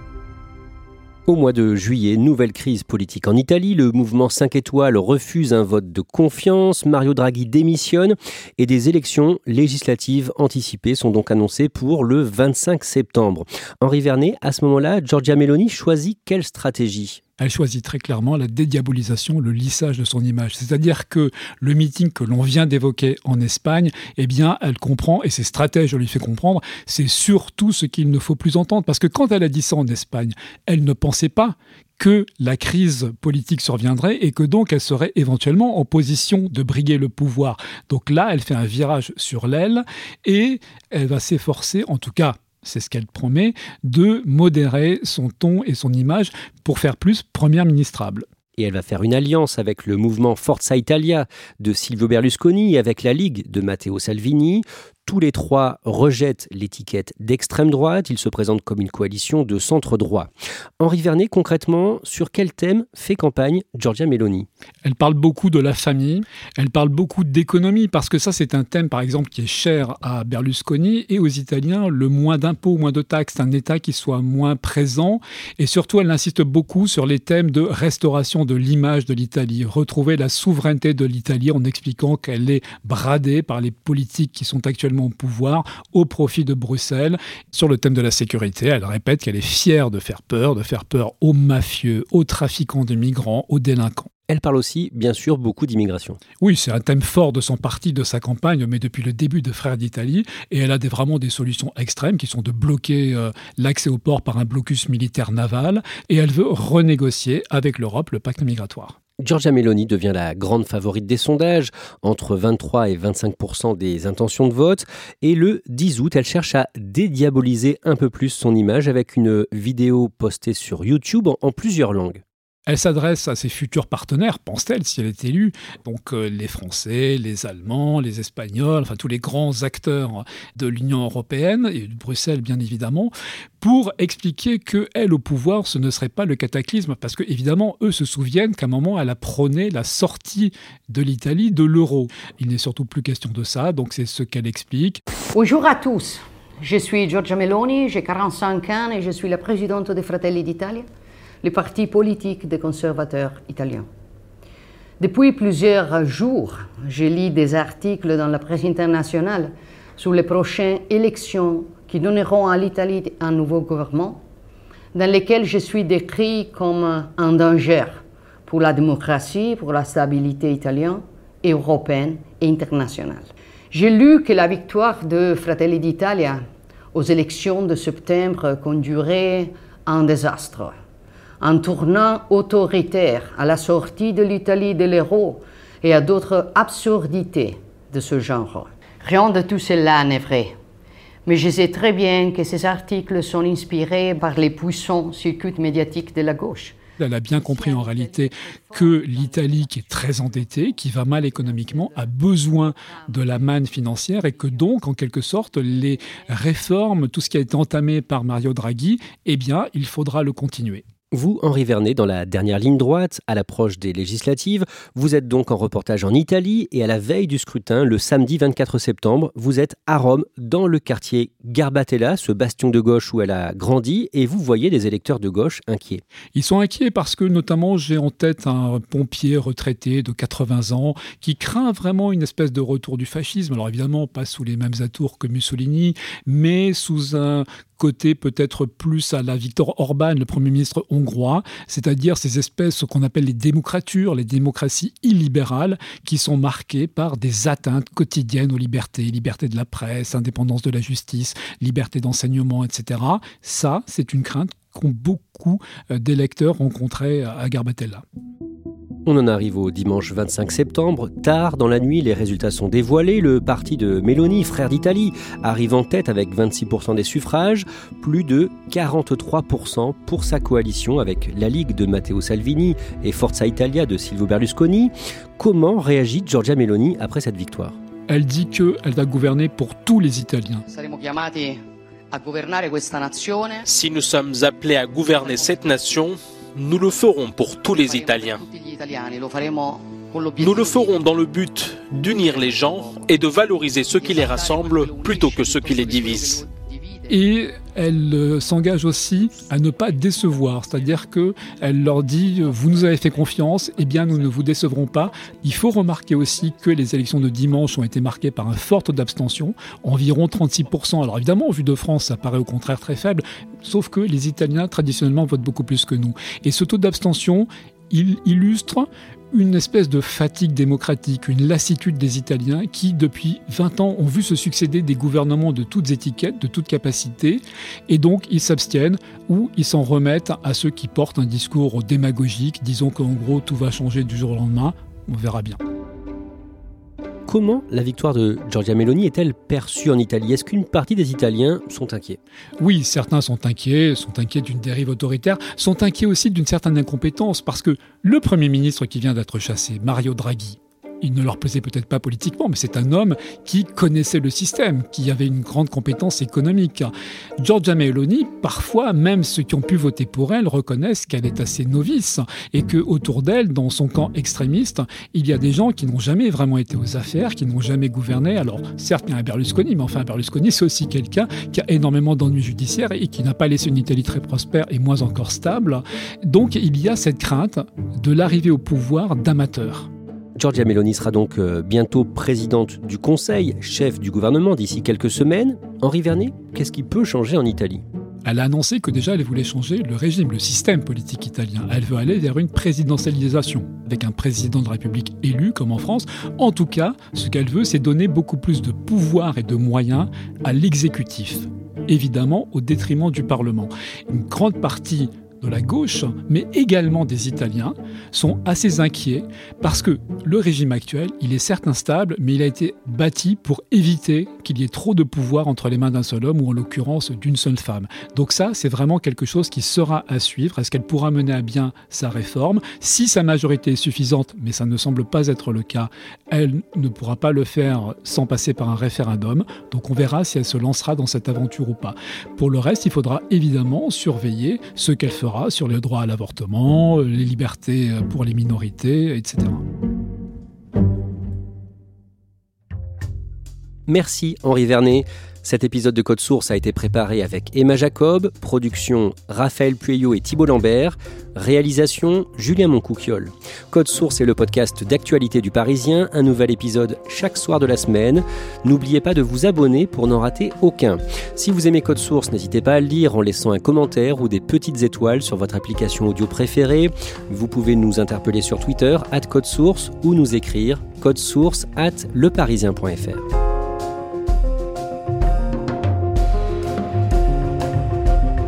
Au mois de juillet, nouvelle crise politique en Italie. Le mouvement 5 étoiles refuse un vote de confiance. Mario Draghi démissionne et des élections législatives anticipées sont donc annoncées pour le 25 septembre. Henri Vernet, à ce moment-là, Giorgia Meloni choisit quelle stratégie? Elle choisit très clairement la dédiabolisation, le lissage de son image. C'est-à-dire que le meeting que l'on vient d'évoquer en Espagne, eh bien, elle comprend, et ses stratèges lui fait comprendre, c'est surtout ce qu'il ne faut plus entendre. Parce que quand elle a dit ça en Espagne, elle ne pensait pas que la crise politique surviendrait et que donc elle serait éventuellement en position de briguer le pouvoir. Donc là, elle fait un virage sur l'aile et elle va s'efforcer, en tout cas c'est ce qu'elle promet, de modérer son ton et son image pour faire plus première ministrable. Et elle va faire une alliance avec le mouvement Forza Italia de Silvio Berlusconi et avec la Ligue de Matteo Salvini. Tous les trois rejettent l'étiquette d'extrême droite. Ils se présentent comme une coalition de centre droit. Henri Vernet, concrètement, sur quel thème fait campagne Giorgia Meloni? Elle parle beaucoup de la famille, elle parle beaucoup d'économie, parce que ça, c'est un thème, par exemple, qui est cher à Berlusconi et aux Italiens. Le moins d'impôts, moins de taxes, un État qui soit moins présent. Et surtout, elle insiste beaucoup sur les thèmes de restauration de l'image de l'Italie, retrouver la souveraineté de l'Italie en expliquant qu'elle est bradée par les politiques qui sont actuellement au pouvoir au profit de Bruxelles. Sur le thème de la sécurité, elle répète qu'elle est fière de faire peur, de faire peur aux mafieux, aux trafiquants de migrants, aux délinquants. Elle parle aussi, bien sûr, beaucoup d'immigration. Oui, c'est un thème fort de son parti, de sa campagne, mais depuis le début de Frères d'Italie. Et elle a des, vraiment des solutions extrêmes qui sont de bloquer euh, l'accès au port par un blocus militaire naval. Et elle veut renégocier avec l'Europe le pacte migratoire. Giorgia Meloni devient la grande favorite des sondages, entre 23 et 25% des intentions de vote. Et le 10 août, elle cherche à dédiaboliser un peu plus son image avec une vidéo postée sur YouTube en plusieurs langues. Elle s'adresse à ses futurs partenaires, pense-t-elle, si elle est élue, donc euh, les Français, les Allemands, les Espagnols, enfin tous les grands acteurs de l'Union européenne et de Bruxelles bien évidemment, pour expliquer que elle au pouvoir, ce ne serait pas le cataclysme, parce que évidemment eux se souviennent qu'à un moment elle a prôné la sortie de l'Italie de l'euro. Il n'est surtout plus question de ça, donc c'est ce qu'elle explique. Bonjour à tous, je suis Giorgia Meloni, j'ai 45 ans et je suis la présidente des Fratelli d'Italia le parti politique des conservateurs italiens. Depuis plusieurs jours, je lis des articles dans la presse internationale sur les prochaines élections qui donneront à l'Italie un nouveau gouvernement, dans lesquelles je suis décrit comme un danger pour la démocratie, pour la stabilité italienne, européenne et internationale. J'ai lu que la victoire de Fratelli d'Italia aux élections de septembre conduirait à un désastre un tournant autoritaire à la sortie de l'Italie de l'euro et à d'autres absurdités de ce genre. Rien de tout cela n'est vrai. Mais je sais très bien que ces articles sont inspirés par les puissants circuits médiatiques de la gauche. Elle a bien compris en réalité que l'Italie, qui est très endettée, qui va mal économiquement, a besoin de la manne financière et que donc, en quelque sorte, les réformes, tout ce qui a été entamé par Mario Draghi, eh bien, il faudra le continuer. Vous, Henri Vernet, dans la dernière ligne droite, à l'approche des législatives, vous êtes donc en reportage en Italie et à la veille du scrutin, le samedi 24 septembre, vous êtes à Rome, dans le quartier Garbatella, ce bastion de gauche où elle a grandi, et vous voyez des électeurs de gauche inquiets. Ils sont inquiets parce que notamment j'ai en tête un pompier retraité de 80 ans qui craint vraiment une espèce de retour du fascisme. Alors évidemment, pas sous les mêmes atours que Mussolini, mais sous un côté peut-être plus à la Victor Orban, le Premier ministre hongrois, c'est-à-dire ces espèces, ce qu'on appelle les démocratures, les démocraties illibérales, qui sont marquées par des atteintes quotidiennes aux libertés, liberté de la presse, indépendance de la justice, liberté d'enseignement, etc. Ça, c'est une crainte qu'ont beaucoup euh, d'électeurs rencontrés à Garbatella. On en arrive au dimanche 25 septembre. Tard dans la nuit, les résultats sont dévoilés. Le parti de Meloni, frère d'Italie, arrive en tête avec 26% des suffrages, plus de 43% pour sa coalition avec la Ligue de Matteo Salvini et Forza Italia de Silvio Berlusconi. Comment réagit Giorgia Meloni après cette victoire? Elle dit qu'elle va gouverner pour tous les Italiens. Si nous sommes appelés à gouverner cette nation, nous le ferons pour tous les Italiens. Nous le ferons dans le but d'unir les gens et de valoriser ce qui les rassemble plutôt que ce qui les divise et elle euh, s'engage aussi à ne pas décevoir, c'est-à-dire que elle leur dit vous nous avez fait confiance, eh bien nous ne vous décevrons pas. Il faut remarquer aussi que les élections de dimanche ont été marquées par un fort taux d'abstention, environ 36%. Alors évidemment, au vu de France, ça paraît au contraire très faible, sauf que les Italiens traditionnellement votent beaucoup plus que nous. Et ce taux d'abstention, il illustre une espèce de fatigue démocratique, une lassitude des Italiens qui, depuis 20 ans, ont vu se succéder des gouvernements de toutes étiquettes, de toutes capacités, et donc ils s'abstiennent ou ils s'en remettent à ceux qui portent un discours démagogique, disons qu'en gros tout va changer du jour au lendemain, on verra bien. Comment la victoire de Giorgia Meloni est-elle perçue en Italie? Est-ce qu'une partie des Italiens sont inquiets? Oui, certains sont inquiets, sont inquiets d'une dérive autoritaire, sont inquiets aussi d'une certaine incompétence, parce que le Premier ministre qui vient d'être chassé, Mario Draghi, il ne leur plaisait peut-être pas politiquement, mais c'est un homme qui connaissait le système, qui avait une grande compétence économique. Giorgia Meloni, parfois, même ceux qui ont pu voter pour elle reconnaissent qu'elle est assez novice et que autour d'elle, dans son camp extrémiste, il y a des gens qui n'ont jamais vraiment été aux affaires, qui n'ont jamais gouverné. Alors, certes, il y a un Berlusconi, mais enfin, Berlusconi, c'est aussi quelqu'un qui a énormément d'ennuis judiciaires et qui n'a pas laissé une Italie très prospère et moins encore stable. Donc, il y a cette crainte de l'arrivée au pouvoir d'amateurs. Giorgia Meloni sera donc euh, bientôt présidente du Conseil, chef du gouvernement d'ici quelques semaines. Henri Vernet, qu'est-ce qui peut changer en Italie? Elle a annoncé que déjà elle voulait changer le régime, le système politique italien. Elle veut aller vers une présidentialisation, avec un président de la République élu comme en France. En tout cas, ce qu'elle veut, c'est donner beaucoup plus de pouvoir et de moyens à l'exécutif, évidemment au détriment du Parlement. Une grande partie de la gauche, mais également des Italiens, sont assez inquiets parce que le régime actuel, il est certes instable, mais il a été bâti pour éviter qu'il y ait trop de pouvoir entre les mains d'un seul homme ou en l'occurrence d'une seule femme. Donc ça, c'est vraiment quelque chose qui sera à suivre. Est-ce qu'elle pourra mener à bien sa réforme? Si sa majorité est suffisante, mais ça ne semble pas être le cas, elle ne pourra pas le faire sans passer par un référendum. Donc on verra si elle se lancera dans cette aventure ou pas. Pour le reste, il faudra évidemment surveiller ce qu'elle fera sur les droits à l'avortement, euh, les libertés euh, pour les minorités, etc. Merci Henri Vernet. Cet épisode de Code Source a été préparé avec Emma Jacob, production Raphaël Pueyo et Thibault Lambert, réalisation Julien Moncouquiole. Code Source est le podcast d'actualité du Parisien, un nouvel épisode chaque soir de la semaine. N'oubliez pas de vous abonner pour n'en rater aucun. Si vous aimez Code Source, n'hésitez pas à le lire en laissant un commentaire ou des petites étoiles sur votre application audio préférée. Vous pouvez nous interpeller sur Twitter, at Code Source, ou nous écrire code source at leparisien.fr.